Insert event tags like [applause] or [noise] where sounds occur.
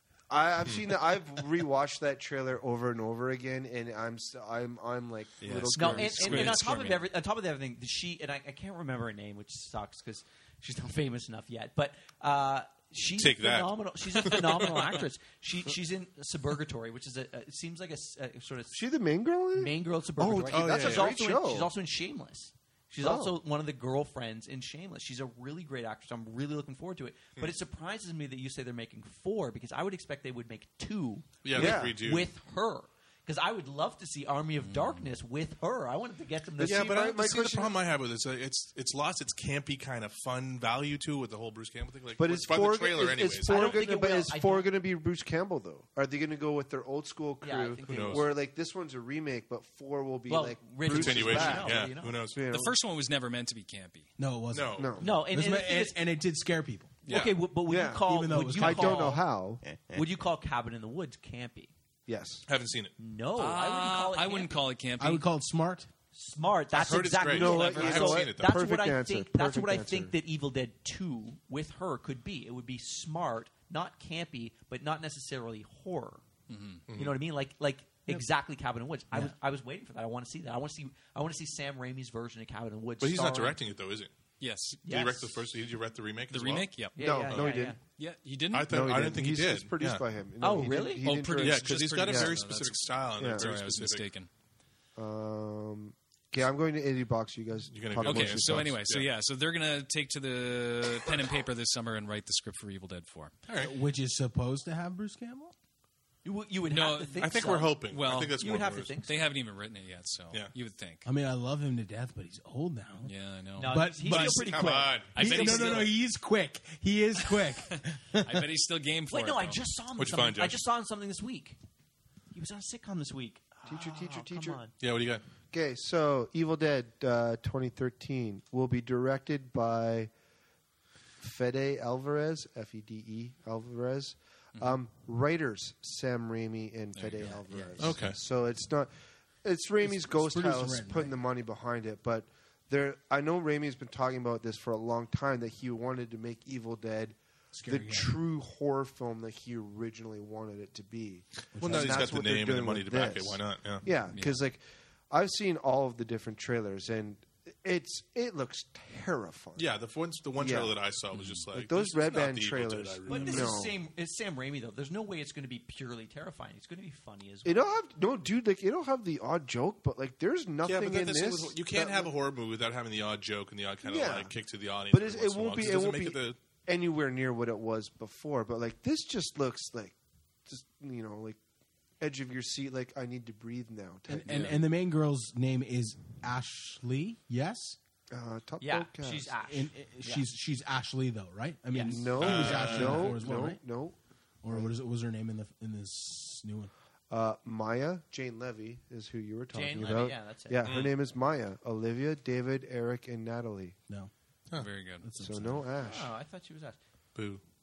I, I've seen that. I've rewatched that trailer over and over again, and I'm s I'm I'm like Yeah, little Square No, girl. and, and- Square- and on Square top of Enix. every, on top of everything, she and I, I can't remember her name, which sucks because she's not [laughs] famous enough yet. But uh, she's Take that. phenomenal. She's [laughs] a phenomenal actress. She she's in Suburgatory, which is a, a it seems like a, s- a sort of She the main girl in it? main girl at Suburgatory. oh, that's a she's great also show. In, she's also in Shameless. She's Oh. also one of the girlfriends in Shameless. She's a really great actress. I'm really looking forward to it. But it surprises me that you say they're making four because I would expect they would make two Yeah, Yeah. like redo. with her. Because I would love to see Army of Darkness with her. I wanted to get them to Yeah, see but my- I, my see, the question- problem I have with it is uh, it's it's lost its campy kind of fun value to it with the whole Bruce Campbell thing. Like, But it's is by four, the trailer is, anyways. is I four don't think gonna, it but will. is I four don't- gonna be Bruce Campbell though? Are they gonna go with their old school crew? Yeah, I think Who they knows? will. Where like this one's a remake, but four will be Well, like Richard- Bruce is continuation. back. Yeah, You know. who knows? You know? The first one was never meant to be campy. No, it wasn't. No, no, No, Oh, and, This and ma- the thing and, is- and it did scare people. Yeah. okay, w- but would Yeah. you call? Even though it would was you I don't call- know how. Would you call Cabin in the Woods campy? Yes, haven't seen it. No, Oh, I wouldn't call it. Uh, I wouldn't campy. call it campy. I would call it smart. smart. That's heard it's exactly great. No, what I- I haven't so seen it, though. That's Perfect what I answer. think. That's Perfect what I answer. think that Evil Dead Two with her could be. It would be smart, not campy, but not necessarily horror. Mm-hmm. You know what I mean? Like like exactly Cabin in the Woods. I was I was waiting for that. I want to see that. I want to see I want to see Sam Raimi's version of Cabin in the Woods. But he's not starring- directing it though, is he? yes. Did he direct Yes. the first? Did you direct the remake? The as well? remake? Yep. Yeah. Yeah, No, yeah, no, he yeah, didn't. you didn't? I thought no, he I didn't think he He's- did. It's produced yeah. by him. Oh, he didn't- really? he Oh, didn't produced. Yeah, direct- because he's Just got a produced. very Yeah. That's specific cool. style. And Yeah. a very Sorry, I was specific. mistaken. Um, okay, I'm going to indie box. You guys, You're gonna talk go- Okay, amongst so yourselves. anyway, so Yeah. yeah, so they're gonna take to the pen and paper this summer and write the script for Evil Dead Four. All right. Which is supposed to have Bruce Campbell? You, would- you would No, have to think. I think so. we're hoping. Well, I think that's You more would have to what it is. think. So. They haven't even written it yet, so Yeah. you would think. I mean, I love him to death, but he's old now. Yeah, I know. No, But- he's but- still pretty Come quick. on. I He- bet he's no, no, still- no. He is quick. He is quick. I bet he's still game for Wait, it. no, I though. just saw him. in What'd you something- find, I Josh? just saw him in something this week. He was on a sitcom this week. Teacher, Oh, teacher, come teacher. on. Yeah, what do you got? Okay, so Evil Dead uh, 2013 will be directed by Fede Alvarez, F E D E Alvarez. Mm-hmm. Um, writers Sam Raimi and Fede Alvarez. Yeah. Okay. so it's not it's Raimi's it's Ghost produced and House written, putting right? the money behind it, but there I know Raimi's been talking about this for a long time that he wanted to make Evil Dead. Scary, the yeah. true horror film that he originally wanted it to be. Well, now And he's got that's the what they're name and the doing money to with back it. this. Why not? Yeah. Yeah, because like I've seen all of the different trailers, and it's it looks terrifying. Yeah, the one the one Yeah. trailer that I saw was just like, Like those this is Red not Band the Evil Dead trailers. I remember. But this No. is Sam. It's Sam Raimi though. There's no way it's going to be purely terrifying. It's going to be funny as well. it'll have no dude. Like it'll have the odd joke, but like there's nothing Yeah, but that, in this this. is, you can't that have a would- horror movie without having the odd joke and the odd kind Yeah. of like kick to the audience. But it's, every once it in a won't while, be. 'cause It doesn't won't make be it anywhere near what it was before. But like this just looks like just you know like edge of your seat. Like I need to breathe now. and, Type and, and the main girl's name is Ashley. Yes, uh, top yeah, Dog she's cast. Ash. and uh, she's she's Ashley though, right? I mean, Yes. no, Uh, she was Ashley no, before as well, no, right? no. Or what, is, what was her name in the in this new one? Uh, Maya Jane Levy is who you were talking Jane Levy, about. yeah, that's it. Mm-hmm. Yeah, her name is Maya. Olivia, David, Eric, and Natalie. No, Very good. That's So upsetting. no Ash. Oh, I thought she was Ash. Boo.